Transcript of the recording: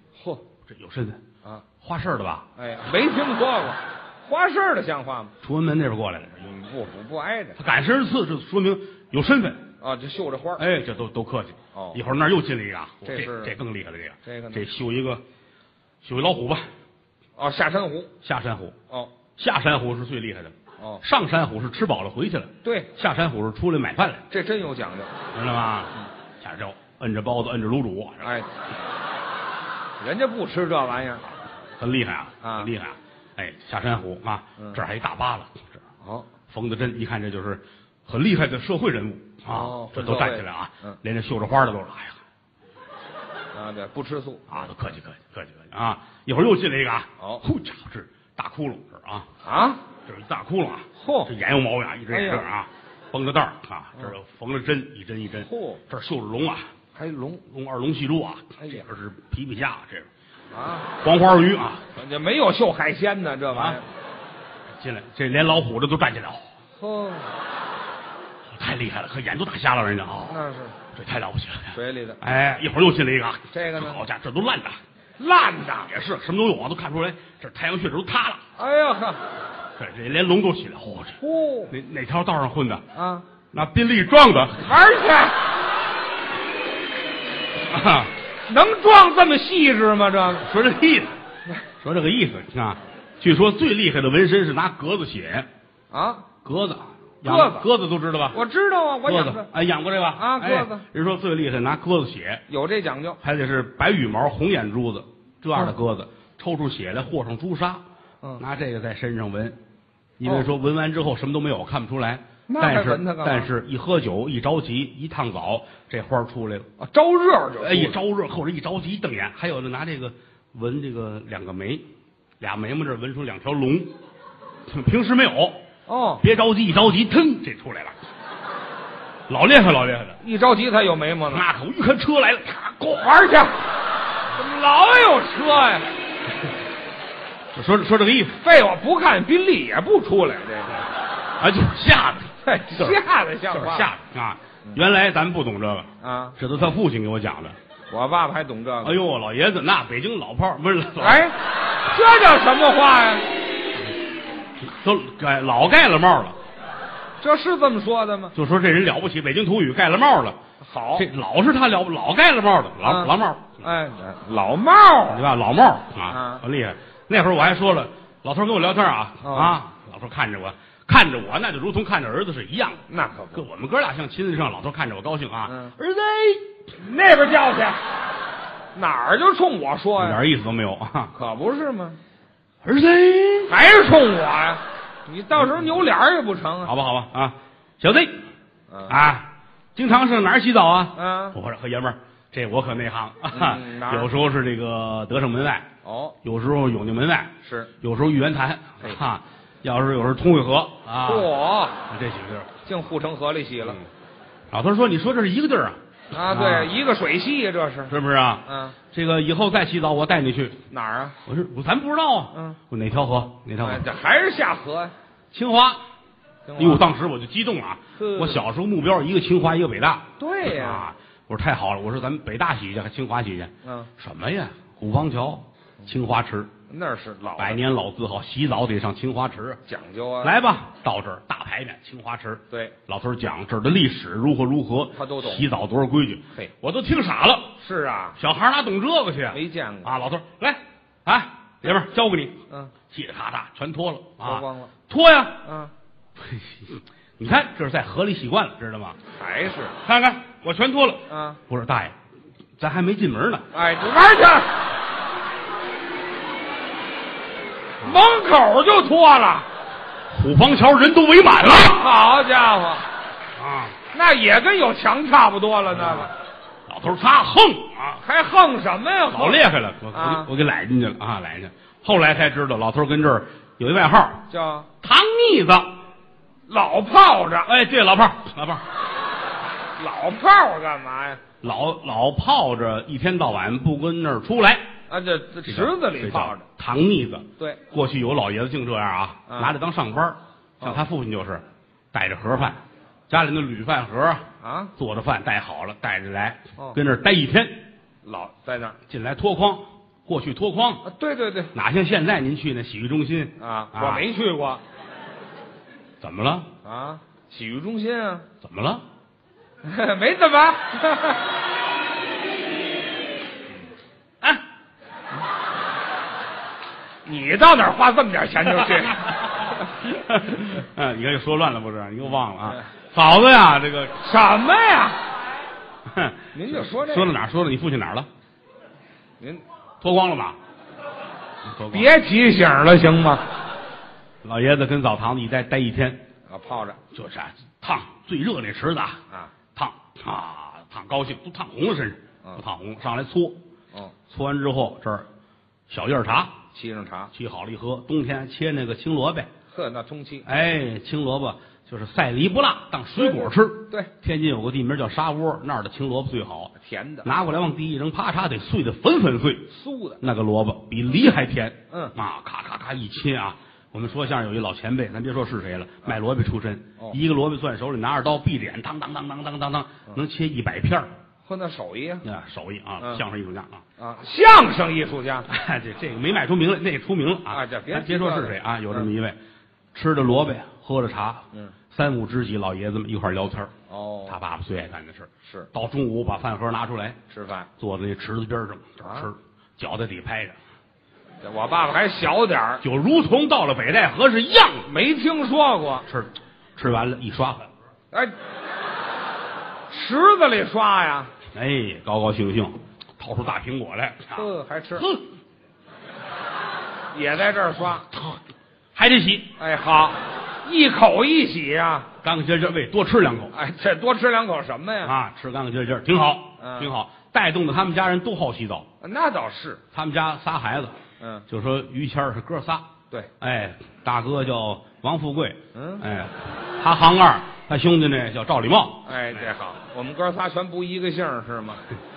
嚯这有身份，啊，花市的吧？哎呀，没听说过，花市儿的像话吗？崇文门那边过来的，嗯，不不不挨着他敢身而刺，这说明有身份。啊，就绣着花儿。哎，这都都客气。哦一会儿那儿又进了一个啊，我这这是这更厉害了，这个这个呢这绣一个，绣一老虎吧，哦，下山湖，下山虎，哦下山虎是最厉害的，哦，上山虎是吃饱了回去了，对，下山虎是出来买饭来。这真有讲究。知道吗？下周摁着包子，摁着卤煮，嗯哎，人家不吃这玩意儿。很厉害啊，啊很厉害啊！哎，下山虎啊嗯，这儿还一大疤了，这儿哦，缝的针，一看这就是很厉害的社会人物啊哦，这都站起来啊社会嗯，连这绣着花的都是，哎呀啊，对，不吃素啊，都客气客气客气客气啊！一会儿又进来一个啊，哦呼家伙，这是大窟窿这儿啊，啊。这是一大窟窿啊，嚯这眼有毛病啊，一直哎也呀这儿啊，绷着带儿啊，这儿嗯缝了针，一针一针，嚯这儿绣着龙啊，还龙龙二龙戏珠啊，哎这呀边是皮皮虾，这边啊，黄花鱼啊，这没有秀海鲜的这玩意儿。进来，这连老虎的都站起来了，哦，太厉害了，可眼都打瞎了，人家啊，那是这太了不起了。水里的哎，一会儿又进来一个，这个呢好家伙，这都烂的，烂的。也是什么都有啊，都看不出来。这太阳穴这都塌了，嗯哎呀呵，这这连龙都起来，嚯、这呼哪哪条道上混的？啊，拿宾利撞的，而啊，且能装这么细致吗？这个说这个意思，说这个意思啊。据说最厉害的纹身是拿格子写，啊，格子，鸽子鸽子都知道吧？我知道啊，我鸽养子着，哎，养过这个啊鸽子哎人说最厉害拿鸽子血，有这讲究。还得是白羽毛、红眼珠子这样的鸽子，抽出血来和上朱砂，嗯，哦拿这个在身上纹。因为说纹完之后什么都没有，看不出来。那还但是纹它干嘛但是，一喝酒、一着急、一烫澡，这花儿出来了。啊，招热就出来哎，一招热或者一着急一瞪眼，还有的拿这个纹这个两个眉，俩眉毛这儿纹出两条龙，平时没有。哦，别着急，一着急，腾，这出来了，老厉害，老厉害了。一着急他有眉毛了。那可不，一看车来了，咔，咣，玩去，怎么老有车呀？就说说这个意思废话，不看宾利也不出来，这啊，就是吓的，个嘿哎吓得像 就是话吓的啊！原来咱不懂这个，啊！这都他父亲给我讲的。我爸爸还懂这哎个，呦，老爷子，那北京老炮儿不是老哎，这叫什么话呀？都盖老盖了帽了，这是这么说的吗？就说这人了不起，北京土语盖了帽了，好这，老是他了不老盖了帽了，老、啊老帽，哎，老帽儿对吧？老帽啊啊，很厉害。那会儿我还说了，老头儿跟我聊天啊、哦啊，老头儿看着我，看着我，那就如同看着儿子是一样的。那可哥，，我们哥俩像亲子上，老头儿看着我高兴啊，嗯儿子，那边叫去，哪儿就冲我说一呀？点意思都没有啊。可不是吗？儿子，还是冲我呀？你到时候扭脸儿也不成啊！好吧好吧啊，小子嗯，啊，经常上哪儿洗澡啊？嗯我说和爷们儿，这我可内行嗯哪儿有时候是这个德胜门外，哦，有时候永定门外，是，有时候玉渊潭哎，哈，要是有时候通惠河啊，嚯，这几个地儿。净护城河里洗了嗯老头说：“你说这是一个地儿啊，啊！对，一个水系呀，这是，是不是啊？嗯，这个以后再洗澡，我带你去。哪儿啊？我说我咱不知道啊，嗯，我哪条河？哪条河哎？这还是下河呀？清华。跟哎我呦，当时我就激动了啊呵！我小时候目标一个清华，一个北大。对呀， 啊，我说太好了，我说咱们北大洗去，还清华洗去。嗯，什么呀？虎坊桥、清华池，那是老百年老字号，洗澡得上清华池。讲究啊。，来吧，到这儿大排面清华池。对，老头儿讲这儿的历史如何如何，他都懂洗澡多少规矩，嘿，我都听傻了。是啊，小孩儿哪懂这个去啊？没见过，啊，老头儿来，啊，爷们儿交给你，嗯，嘁哩咔嚓全脱了脱啊，光了，脱呀！ 嗯，你看这是在河里洗惯了，知道吗？还是，看看我全脱了。嗯，不是大爷，咱还没进门呢。哎，这玩意去。门口就脱了，虎坊桥人都围满了好家伙，啊！那也跟有墙差不多了，那个老头儿他横啊，还横什么呀？嗯老厉害了，我啊我给我给揽进去了啊，揽进去。后来才知道，老头儿跟这儿有一外号叫“糖腻子”。老炮着，哎，对，老炮儿，老炮儿，老炮干嘛呀？老老泡着，一天到晚不跟那儿出来，啊，这这这池叫子里泡这着，，叫糖腻子。对，过去有老爷子净这样啊，嗯拿着当上班儿，像啊他父亲就是，带着盒饭，家里那铝饭盒啊啊，做着饭带好了，带着来哦，跟那儿待一天，老在那儿进来脱筐，过去脱筐，啊，对对对，哪像现在您去那洗浴中心啊，我没去过怎么了？啊，洗浴中心啊，怎么了？没 怎么，哎，啊你到哪儿花这么 点 钱就 去？啊嗯，你看又说乱了不是？你又忘了嗯啊？嫂子呀，这个，什么呀？哼 您就说这个 说到哪儿？说到你父亲哪儿了？您脱光了吧？脱光。别提醒了行吗？老爷子跟澡堂子一待待一天，啊，泡着就是啊，烫最热那池子啊，啊，烫啊烫高兴，都烫红了身上，嗯都烫红了，上来搓，哦，搓完之后这儿小叶儿茶沏上茶，沏好了，一喝，冬天切那个青萝卜，呵，那通气，哎，青萝卜就是赛梨不辣，当水果吃。对，天津有个地名叫沙窝，那儿的青萝卜最好，甜的，拿过来往地一扔，啪嚓得碎得粉粉碎。酥的，那个萝卜比梨还甜。嗯啊，咔咔咔一切啊！我们说相声有一老前辈，咱别说是谁了，卖萝卜出身，嗯哦一个萝卜攥手里，拿着刀闭着眼，当当当当当当当，嗯能切一百片儿，呵，那手艺啊啊，手艺啊，嗯相声艺术家啊。啊，相声艺术家，哎这这个没卖出名来，那个出名了啊这别咱别说是谁啊，有这么一位，吃着萝卜呀，喝着茶，嗯，三五知己老爷子们一块儿聊天儿哦他爸爸最爱干的事儿是到中午把饭盒拿出来，吃饭，坐在那池子边上这儿啊吃，脚在底拍着，这我爸爸还小点儿，就如同到了北戴河是一样的。没听说过。吃，吃完了，一刷碗，哎，池子里刷呀，哎，高高兴兴掏出大苹果来，啊呵，还吃，哼，也在这儿刷。还得洗，哎，好，一口一洗呀、干干净净喂，多吃两口哎，这多吃两口什么哎呀？啊，吃干干净净挺好，嗯挺好，带动的他们家人都好洗澡。那倒是，他们家仨孩子，嗯，就说于谦儿是哥仨，对，哎，大哥叫王富贵，嗯哎，他行二，他兄弟呢叫赵礼茂。哎，这好，我们哥仨全不一个姓儿是吗？